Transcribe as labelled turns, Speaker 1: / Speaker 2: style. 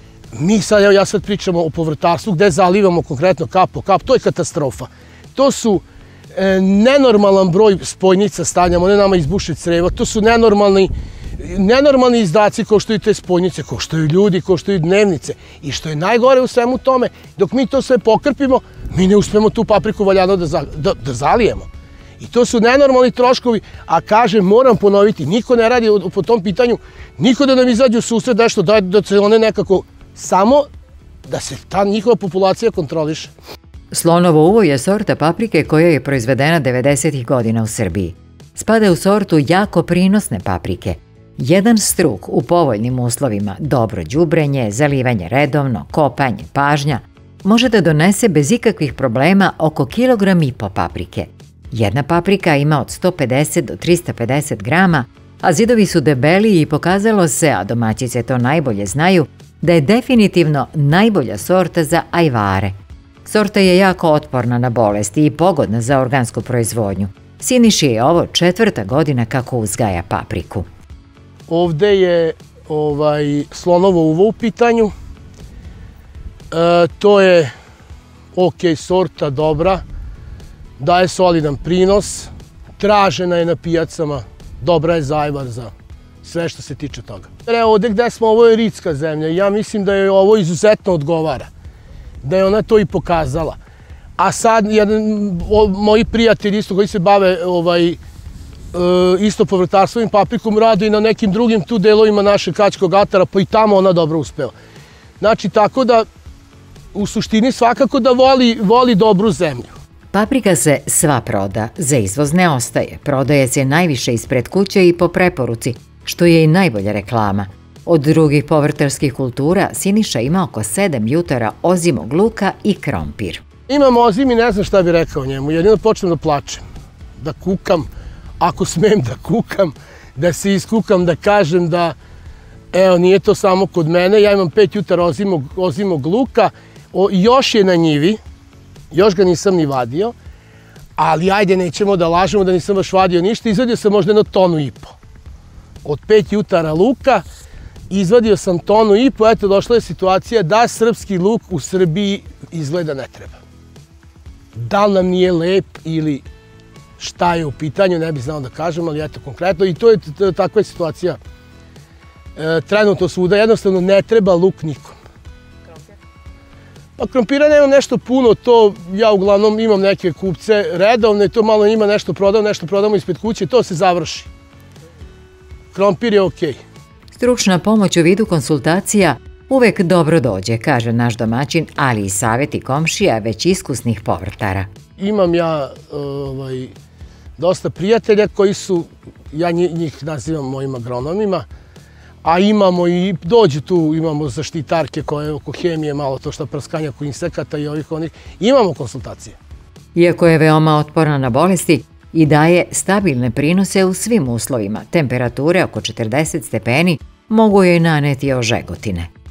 Speaker 1: mi sad, evo ja sad pričamo o povrtarstvu gde zalivamo konkretno kap po kap, to je katastrofa. To su E, nenormalan broj spojnica stanjamo, one nama izbuše creva, to su nenormalni, nenormalni izdaci ko što i te spojnice, ko što i ljudi, ko što i dnevnice. I što je najgore u svemu tome, dok mi to sve pokrpimo, mi ne uspemo tu papriku valjano da, da, da zalijemo. I to su nenormalni troškovi, a kažem, moram ponoviti, niko ne radi po tom pitanju, niko da nam izađe u susret nešto, da, da se one nekako, samo da se ta njihova populacija kontroliše.
Speaker 2: Slonovo uvo je sorta paprike koja je proizvedena 90. godina u Srbiji. Spada u sortu jako prinosne paprike. Jedan struk u povoljnim uslovima, dobro đubrenje, zalivanje redovno, kopanje, pažnja, može da donese bez ikakvih problema oko kilogram i po paprike. Jedna paprika ima od 150 do 350 grama, a zidovi su debeli i pokazalo se, a domaćice to najbolje znaju, da je definitivno najbolja sorta za ajvare – Sorta je jako otporna na bolesti i pogodna za organsku proizvodnju. Siniši je ovo četvrta godina kako uzgaja papriku.
Speaker 1: Ovde je ovaj, slonovo uvo u pitanju. E, to je ok sorta, dobra. Daje solidan prinos. Tražena je na pijacama. Dobra je zajvar za sve što se tiče toga. Evo, ovde gde smo, ovo je ritska zemlja. Ja mislim da je ovo izuzetno odgovara da je ona to i pokazala. A sad, jedan, o, moji prijatelji isto koji se bave ovaj, e, isto povrtarstvom i paprikom rade i na nekim drugim tu delovima naše kačkog atara, pa i tamo ona dobro uspela. Znači, tako da, u suštini svakako da voli, voli dobru zemlju.
Speaker 2: Paprika se sva proda, za izvoz ne ostaje. Prodaje se najviše ispred kuće i po preporuci, što je i najbolja reklama – Od drugih povrtarskih kultura Siniša ima oko sedam jutara ozimog luka i krompir.
Speaker 1: Imam ozim i ne znam šta bi rekao njemu, jedino počnem da plačem, da kukam, ako smem da kukam, da se iskukam, da kažem da evo, nije to samo kod mene, ja imam pet jutara ozimog, ozimog luka, O, još je na njivi, još ga nisam ni vadio, ali ajde nećemo da lažemo da nisam baš vadio ništa, izvadio sam možda jedno tonu i po. Od pet jutara luka, izvadio sam tonu i po, eto došla je situacija da srpski luk u Srbiji izgleda ne treba. Da li nam nije lep ili šta je u pitanju, ne bih znao da kažem, ali eto konkretno i to je takva je situacija e, trenutno svuda, jednostavno ne treba luk nikom. Pa krompira nemam nešto puno, to ja uglavnom imam neke kupce redovne, to malo ima nešto prodam, nešto prodamo ispred kuće, to se završi. Krompir je okej. Okay.
Speaker 2: Stručna pomoć u vidu konsultacija uvek dobro dođe, kaže naš domaćin, ali i saveti komšija već iskusnih povrtara.
Speaker 1: Imam ja ovaj, dosta prijatelja koji su, ja njih nazivam mojim agronomima, a imamo i, dođu tu, imamo zaštitarke koje oko hemije, malo to što prskanja oko insekata i ovih onih, imamo konsultacije.
Speaker 2: Iako je veoma otporna na bolesti, i daje stabilne prinose u svim uslovima. Temperature oko 40 stepeni mogu joj naneti ožegotine.